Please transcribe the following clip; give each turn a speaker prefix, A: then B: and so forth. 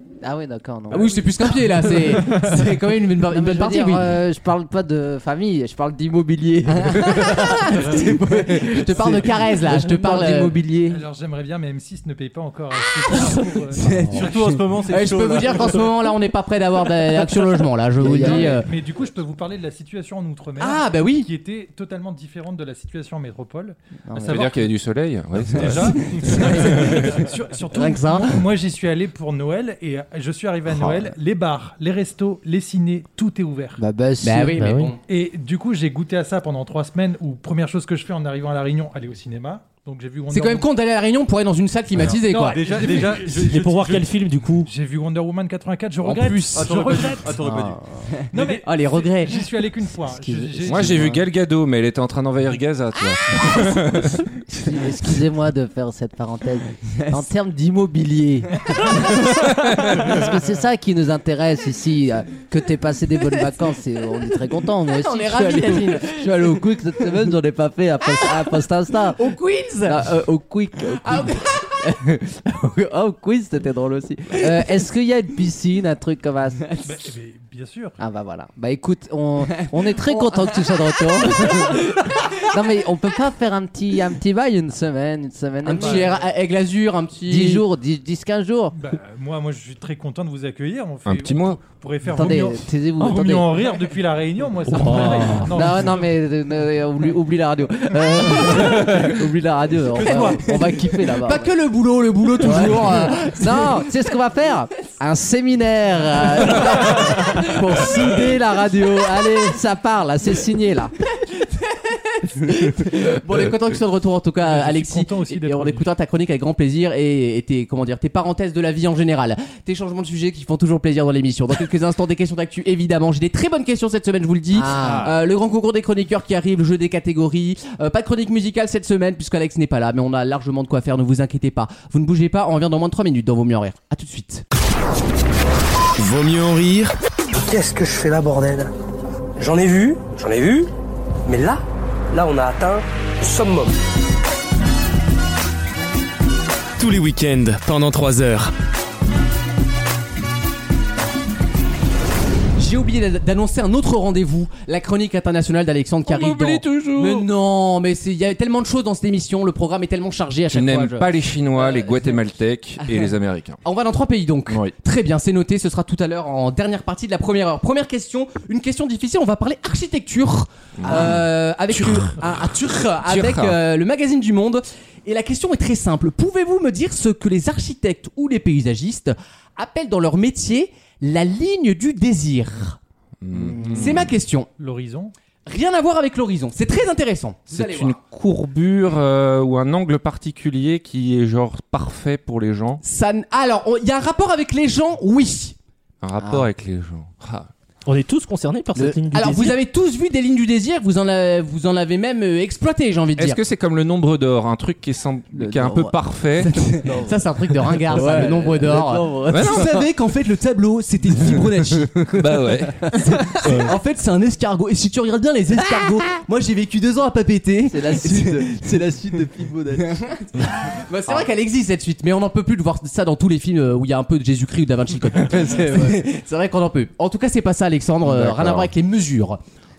A: Ah oui, d'accord, non.
B: Ah oui, c'est plus qu'un pied là, c'est c'est quand même une, bonne- une
A: Non, mais
B: bonne
A: je veux
B: partie.
A: dire,
B: oui.
A: euh, je parle pas de famille, je parle d'immobilier.
B: Je te parle de Carrez là, je te parle euh,
A: d'immobilier.
C: alors j'aimerais bien, mais M6 ne paye pas encore.
B: Ah
C: assez pour, euh,
D: Surtout en ce moment, c'est
B: Ouais, je
D: chaud,
B: peux vous
D: là.
B: dire qu'en ce moment là, on n'est pas près d'avoir d'action logement là. Je vous
A: Y a-
B: dis. euh,
C: Mais du coup, je peux vous parler de la situation en Outre-mer.
B: Ah bah oui.
C: qui était totalement différente de la situation en métropole. À
A: Non, mais-
E: Ah, Ça veut
C: savoir
E: dire qu'il y avait du soleil. ouais, c'est vrai.
C: déjà, sur- surtout,
B: Rien que ça.
C: moi j'y suis allé pour Noël et euh, je suis arrivé à
A: Oh.
C: Noël. Les bars, les restos, les cinés, tout est ouvert.
A: Bah, bah, si.
B: Bah oui, mais
F: oui.
B: bon.
C: Et du coup, j'ai goûté à ça pendant trois semaines. Où première chose que je fais en arrivant à la Réunion, aller au cinéma. Donc j'ai vu Wonder
B: C'est quand même
C: Woman-
B: con d'aller à la Réunion pour aller dans une salle climatisée
C: Non,
B: quoi.
D: Déjà, déjà, je,
F: Et
D: je-
F: pour voir
D: je-
F: quel film du coup
C: J'ai vu Wonder Woman 84. Je regrette.
B: plus.
C: je
D: Attends, j'aurais pas dû-
C: regrette.
D: attends, j'aurais pas dû.
C: Non mais
B: Ah Oh, les regrets.
C: j'y suis allé qu'une fois. Je- j'ai-
E: Moi j'ai vu Gal Gadot, mais elle était en train d'envahir Gaza. tu vois.
A: Excusez-moi de faire cette parenthèse. En termes d'immobilier, parce que c'est ça qui nous intéresse ici, euh, que t'aies passé des bonnes vacances, et on est très content. Moi aussi,
B: On est
A: je suis
B: ravis,
A: allé-
B: Yacine.
A: Je suis allé au Quick cette semaine, j'en ai pas fait à Post, à Post Insta.
B: Au Queens.
A: Ah, euh, au Quick. Au Quick.
B: Ah,
A: oh, quiz, c'était drôle aussi. Euh, Est-ce qu'il y a une piscine, un truc comme ça
C: Bah, mais bien sûr.
A: Ah bah voilà. Bah écoute, on, on est très content que tu sois de retour. non mais on peut pas faire un petit un petit bail une semaine, une semaine, et
B: Un
A: demie.
B: petit air à- aigle azur, un petit.
A: 10 jours, 10, 10 15 jours.
C: Bah, moi, moi, je suis très content de vous accueillir. On fait,
E: Un petit mois.
C: on pourrait faire
A: Attendez,
C: vaut mieux-
A: taisez-vous,
C: vaut
A: attendez.
C: mieux en rire depuis la Réunion. Moi, ça me
F: Oh.
C: plairait.
A: Non, non, mais euh, euh, oublie, oublie la radio. Euh, oublie la radio, on va, on va kiffer là-bas.
B: Pas que le boulot, le boulot toujours. euh.
A: Non, tu sais ce qu'on va faire Un séminaire euh, pour souder la radio. Allez, ça part là, c'est signé là.
B: Bon, on est content que tu sois de retour en tout cas,
C: Euh, Je suis
B: Alexis.
C: content aussi
B: Et-
C: d'être
B: et on
C: revenu.
B: écoutera ta chronique avec grand plaisir et, et tes comment dire tes parenthèses de la vie en général, tes changements de sujet qui font toujours plaisir dans l'émission. Dans quelques instants, des questions d'actu évidemment. J'ai des très bonnes questions cette semaine, je vous le dis.
A: Ah.
B: Euh, le grand concours des chroniqueurs qui arrive, le jeu des catégories. Euh, pas de chronique musicale cette semaine puisqu'Alex n'est pas là, mais on a largement de quoi faire. Ne vous inquiétez pas. Vous ne bougez pas. On revient dans moins de 3 minutes dans vos mieux en rire. À tout de suite.
G: Vaut mieux en rire
H: Qu'est-ce que je fais là, bordel J'en ai vu, j'en ai vu, mais là, là, on a atteint le summum.
G: tous les week-ends pendant 3 heures.
B: J'ai oublié d'a- d'annoncer un autre rendez-vous, la chronique internationale d'Alexandre Carré.
E: m'oublie toujours.
B: Mais non, mais c'est- il y a tellement de choses dans cette émission, le programme est tellement chargé à
E: Je
B: chaque fois.
E: n'aime
B: je-
E: pas les Chinois, les Guatémaltèques et les Américains.
B: Ah, On va dans trois pays donc.
E: Oui.
B: Très bien, c'est noté. Ce sera tout à l'heure en dernière partie de la première heure. Première question, une question difficile. On va parler architecture
E: Ah.
B: euh, avec le, à- à Turc, avec euh, le magazine du Monde. Et la question est très simple. Pouvez-vous me dire ce que les architectes ou les paysagistes appellent dans leur métier la ligne du désir
E: Hmm.
B: C'est ma question.
C: L'horizon.
B: Rien à voir avec l'horizon. C'est très intéressant. Vous allez
E: C'est une
B: voir.
E: courbure euh, ou un angle particulier qui est genre parfait pour les gens.
B: Ça n- Alors, on- il y a un rapport avec les gens, oui.
E: Un rapport avec les gens. Ah.
F: On est tous concernés par cette ligne du
B: Alors,
F: désir.
B: vous avez tous vu des lignes du désir, vous en, a- vous en avez même euh, exploité, j'ai envie de
E: Est-ce
B: dire.
E: que c'est comme le nombre d'or, un truc qui est, sem-
A: Le
E: qui est un peu
A: nombre.
E: parfait
B: Ça, c'est un truc de ringard, ça, le nombre d'or.
E: Ouais,
B: Vous savez qu'en fait, le tableau, c'était une Fibonacci.
E: Bah ouais.
B: en fait, c'est un escargot. Et si tu regardes bien les escargots, moi, j'ai vécu deux ans à Bah, papéter.
A: C'est la suite, de- c'est la suite de Fibonacci.
B: Bah, c'est vrai qu'elle existe, cette suite, mais on n'en peut plus de voir ça dans tous les films euh, où il y a un peu de Jésus-Christ ou de Da Vinci Code. c'est vrai, qu'on en peut. En tout cas, c'est pas ça, Alexandre. euh,
E: D'accord.
B: rien à voir avec les mesures.